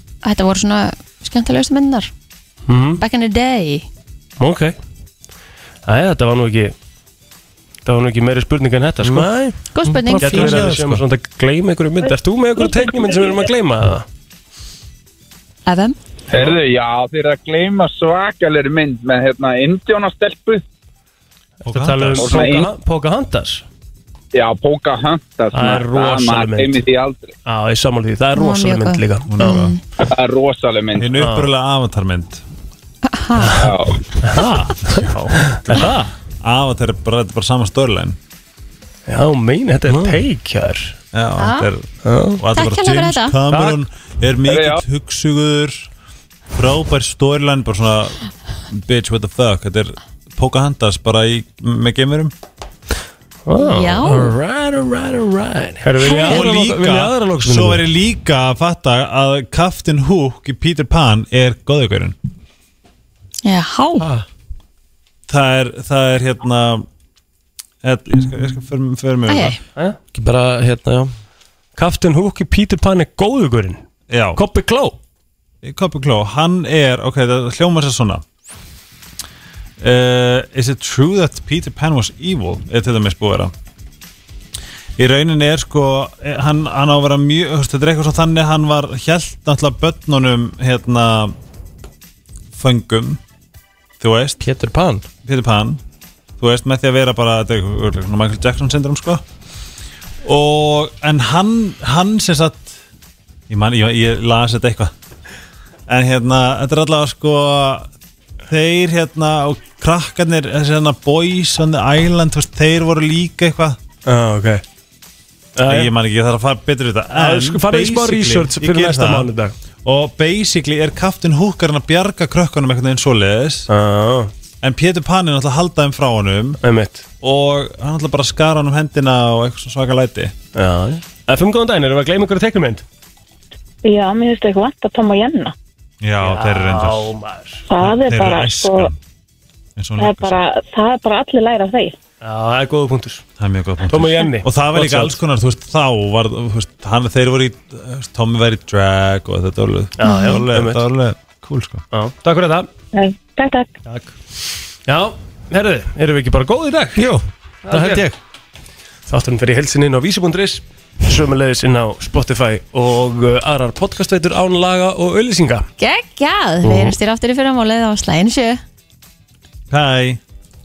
þetta voru svona skemmtilegustu myndar Mhm. Back in the day Ok Æ, þetta var nú ekki Þetta var nú ekki meiri spurning en þetta sko Nei. Góð spurning. Gæti verið að við séum að svona að gleyma einhverju mynd Erst þú með einhverju teiknumynd sem við erum að gleyma það? Evan? Herðu, já, þeir eru að gleyma svakalegri mynd með hérna indjónastelpu Þetta tala um Og svona Pocahon- ein- Pocahontas Já, Pocahontas Það er maður, rosaleg maður mynd. gleymir því aldrei. Já, ég samanlega því, það er Hún var rosalega mjög mynd góð. líka Hún er góð. Það er rosaleg mynd Þín upprunalega avatarmynd Já Avatar er bara, þetta er bara sama störlein Já, meina, þetta er teikjar Já, þetta er Og þetta er Takk bara hérna James fyrir þetta. Cameron Er Já. mikill hugsugur Frábær störlein Bara svona Bitch what the fuck Þetta er Pocahontas bara í Með geimurum Já. Alright, alright, alright Herru, vil ég og aðra lok- vil ég aðra líka loksmyndina? svo verður líka að fatta að Captain Hook í Peter Pan er góðugurinn Jáhá það er, það er hérna ég skal, ég skal fyrir, fyrir mig Æ, æ. Ekki bara, hérna, já Captain Hook í Peter Pan er góðugurinn Já Copy Cló Copy Cló, hann er, ok, það hljómar sér svona uh, Is it true that Peter Pan was evil? Er til dæmis búið að vera Í rauninni er sko eh, hann, hann á að vera mjög, þú veist, þetta er eitthvað svo þannig hann var hjælt náttúrulega börnunum hérna föngum, þú veist Peter Pan Peter Pan, þú veist, með því að vera bara þetta er eitthvað svona Michael Jackson syndrom sko og en hann, hann sem sagt ég, man, ég, ég las þetta eitthvað en hérna, þetta er allavega sko þeir hérna og krakkarnir, þessi hérna Boys on the Island, þú veist, þeir voru líka eitthvað Já, ok Ég man ekki, ég þarf að fara betur í þetta Já, En sko, farið í smá basically, research ég fyrir geri næsta það. mánudag. Og basically er Captain Hook að bjarga krökkunum einhvern veginn svoleiðis uh. En Pétur Pan er náttúrulega að halda þeim frá honum Einmitt. Og hann náttúrulega bara skara honum hendina og eitthvað svona svaka læti Já, FM góðan daginn, erum við að gleyma einhverju teiknumynd? Já, mér finnst eitthvað vant að Tom og Jenna. Já, þeir eru reyndar maður Það er Þeir eru bara, sko, æskan, eins og hún það er leikur sér. bara, það er bara allir læra af þeir. Já, það er góða punktur Það er mjög góð punktur Tom og Jenny. Og það var Gott líka sjátt. alls konar, þú veist, þá var þú veist, hann, Þeir voru í, þú veist, Tommy var í drag Og þetta var alveg Já, já, Það var alveg- einmitt. það var alveg cool sko Já, takk fyrir þetta Nei, Takk, takk. Já, herruðu, erum við ekki bara góð í dag? Jú, það held ég. Þátturinn fyrir helsin inn á vísi.is Sömulegis inn á Spotify og uh, aðrar podcastveitur án laga og auðlýsinga Geggjað, við erum stýr aftur í fyrramálið á slæðin sjö Hæ